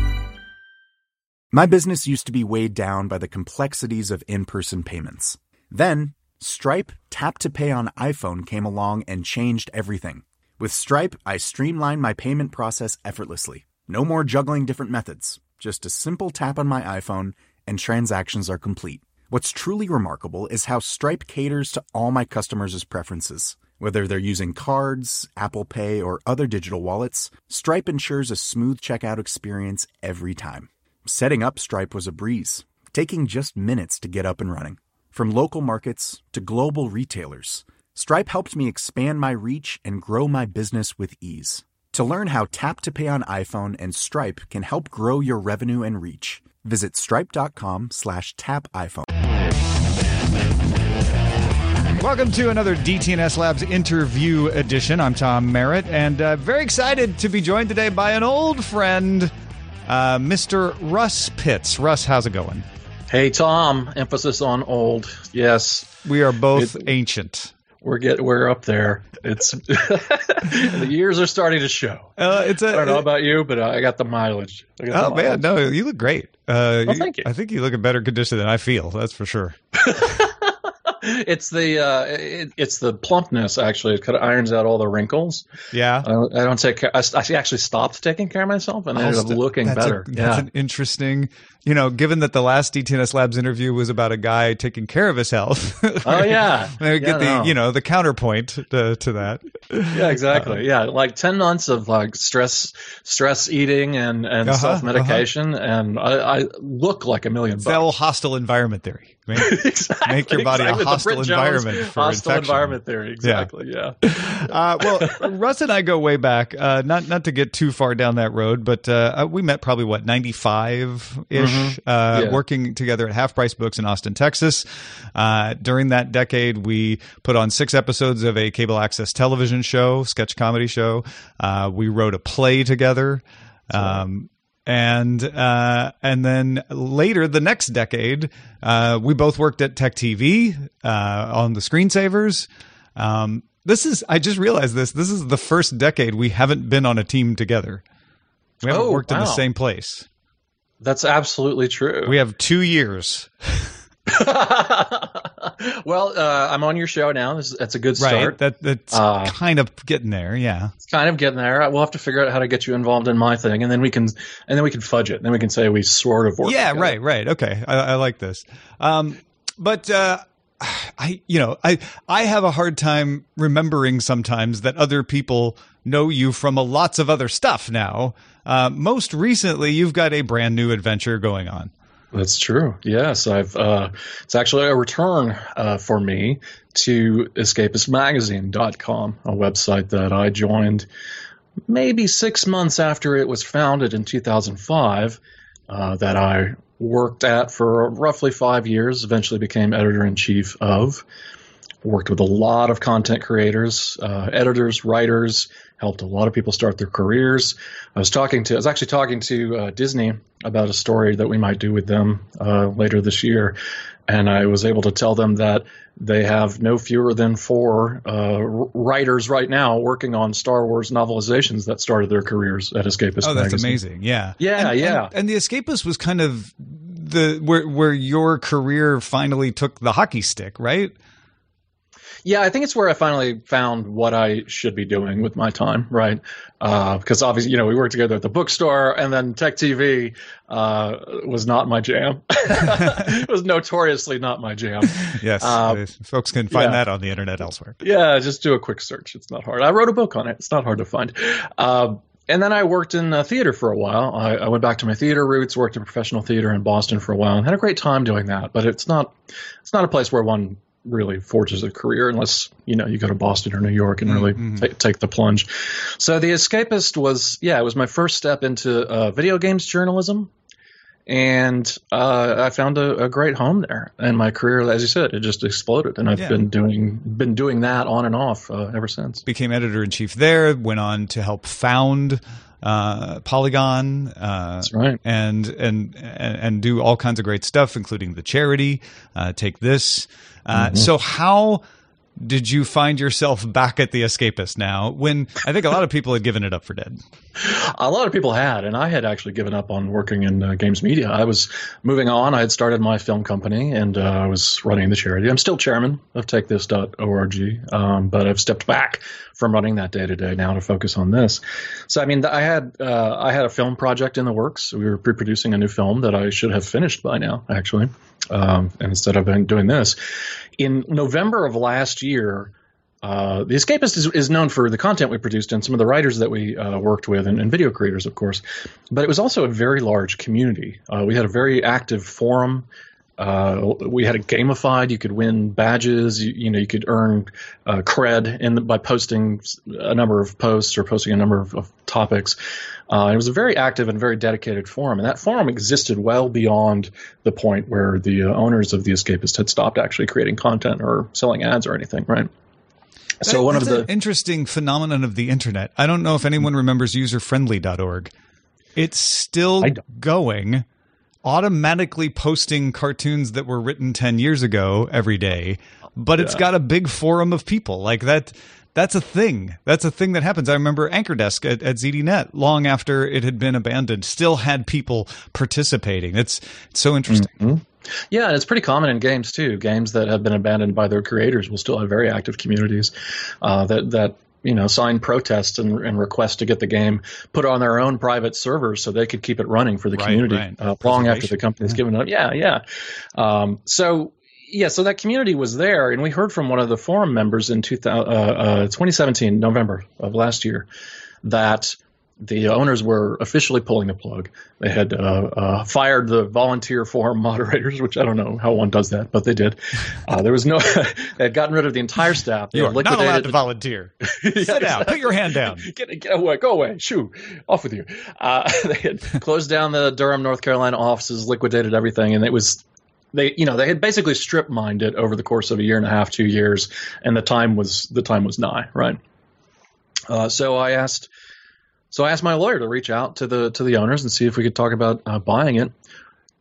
My business used to be weighed down by the complexities of in person payments. Then, Stripe Tap to Pay on iPhone came along and changed everything. With Stripe, I streamlined my payment process effortlessly. No more juggling different methods. Just a simple tap on my iPhone, and transactions are complete. What's truly remarkable is how Stripe caters to all my customers' preferences. Whether they're using cards, Apple Pay, or other digital wallets, Stripe ensures a smooth checkout experience every time. Setting up Stripe was a breeze, taking just minutes to get up and running. From local markets to global retailers, Stripe helped me expand my reach and grow my business with ease. To learn how Tap to Pay on iPhone and Stripe can help grow your revenue and reach, visit stripe.com slash tap iPhone. Welcome to another DTNS Labs interview edition. I'm Tom Merritt, and uh, very excited to be joined today by an old friend, uh, Mr. Russ Pitts. Russ, how's it going? Hey, Tom. Emphasis on old. Yes, We are both It- ancient. we're get we're up there. It's the years are starting to show. Uh, it's a, I don't know about you, but I got the mileage. Got Oh the man, no, you look great. Uh, Well, thank you. I think you look in better condition than I feel. That's for sure. it's the uh, it, it's the plumpness. Actually, it kind of irons out all the wrinkles. Yeah. I, don't- I don't take care. I, I actually stopped taking care of myself and ended up looking that's a- better. that's yeah. an interesting, you know, given that the last DTNS Labs interview was about a guy taking care of his health. Oh yeah. Maybe Yeah, get the, no. you know, the counterpoint to, to that. Yeah, exactly. yeah, like ten months of like stress, stress eating and and Uh-huh, self medication, and I, I look like a million It's bucks. the whole hostile environment theory. Right? exactly, Make your body a exactly. The hostile Brit Jones environment for hostile infection. environment theory. Exactly. Yeah. Uh, well, Russ and I go way back. Uh, not not to get too far down that road, but uh, we met probably what ninety five ish, uh, Mm-hmm. Yeah. working together at Half Price Books in Austin, Texas. Uh, during that decade, we put on six episodes of a cable access television show, sketch comedy show. Uh, we wrote a play together. Um, and uh, and then later the next decade, uh, we both worked at Tech TV uh, on the screensavers. Um, this is I just realized this. This is the first decade we haven't been on a team together. We haven't Oh, worked in the same place. That's absolutely true. We have two years. well, uh, I'm on your show now. That's a good Right. start. That that's Uh, kind of getting there. Yeah. It's kind of getting there. We'll have to figure out how to get you involved in my thing, and then we can, and then we can fudge it. Then we can say we sort of work. yeah together. right right okay i, I like this um, but uh, i you know i i have a hard time remembering sometimes that other people know you from a lots of other stuff now uh, most recently you've got a brand new adventure going on That's true. Yes, I've. Uh, it's actually a return uh, for me to escapistmagazine.com, a website that I joined maybe six months after it was founded in 2005. Uh, that I worked at for roughly five years. Eventually became editor in chief of. Worked with a lot of content creators, uh, editors, writers. Helped a lot of people start their careers. I was talking to. I was actually talking to uh, Disney about a story that we might do with them uh, later this year, and I was able to tell them that they have no fewer than four uh, writers right now working on Star Wars novelizations that started their careers at Escapist. oh that's Magazine. amazing yeah Yeah, and, yeah. and, and the escapist was kind of the where where your career finally took the hockey stick right Yeah, I think it's where I finally found what I should be doing with my time, right? Uh, because obviously, you know, we worked together at the bookstore, and then Tech TV uh, was not my jam. it was notoriously not my jam. yes Uh, folks can find yeah. that on the internet elsewhere Yeah, just do a quick search. It's not hard. I wrote a book on it. It's not hard to find. Uh, and then I worked in uh, theater for a while. I, I went back to my theater roots, worked in professional theater in Boston for a while, and had a great time doing that. But it's not, it's not a place where one really forges a career unless you know you go to Boston or New York and really Mhm. ta- take the plunge. So The Escapist was yeah, it was my first step into uh, video games journalism, and uh, I found a, a great home there. And my career, as you said, it just exploded, and I've Yeah. been doing been doing that on and off uh, ever since. became editor in chief there. Went on to help found uh, Polygon. Uh, right. and and and and do all kinds of great stuff, including the charity. Uh, take this. Uh, Mm-hmm. So how did you find yourself back at the Escapist now? When I think a lot of people had given it up for dead. A lot of people had, and I had actually given up on working in uh, games media. I was moving on. I had started my film company, and uh, I was running the charity. I'm still chairman of TakeThis.org, um, but I've stepped back from running that day to day now to focus on this. So, I mean, I had uh, I had a film project in the works. We were pre-producing a new film that I should have finished by now, actually. Um, and instead, been doing this. In November of last year, uh, the Escapist is, is known for the content we produced and some of the writers that we uh, worked with and, and video creators, of course. But it was also a very large community. Uh, we had a very active forum. Uh, we had it gamified. You could win badges. You, you know, you could earn uh, cred in the, by posting a number of posts or posting a number of, of topics. Uh, it was a very active and very dedicated forum, and that forum existed well beyond the point where the uh, owners of the Escapist had stopped actually creating content or selling ads or anything, right? So That- one of the an interesting phenomenon of the internet. I don't know if anyone remembers userfriendly.org. It's still going, automatically posting cartoons that were written 10 years ago every day, but it's got a big forum of people. Like that that's a thing. That's a thing that happens. I remember AnchorDesk at, at ZDNet, long after it had been abandoned, still had people participating. It's, it's so interesting. Yeah, and it's pretty common in games too. Games that have been abandoned by their creators will still have very active communities uh, that that you know sign protests and, and requests to get the game put on their own private servers so they could keep it running for the Right, community right. uh, long after the company's given up. Yeah, yeah. Um, so. Yeah, so that community was there, and we heard from one of the forum members in 2000, uh, uh, 2017, November of last year, that the owners were officially pulling the plug. They had uh, uh, fired the volunteer forum moderators, which I don't know how one does that, but they did. Uh, there was no, they had gotten rid of the entire staff. They You are not allowed to volunteer. Yeah, Sit down. Put your hand down. Get, get away, go away, shoo, off with you. Uh, they had closed down the Durham, North Carolina offices, liquidated everything, and it was they, you know, they had basically strip mined it over the course of a year and a half, two years, and the time was the time was nigh, right? Uh, so I asked, so I asked my lawyer to reach out to the to the owners and see if we could talk about uh, buying it.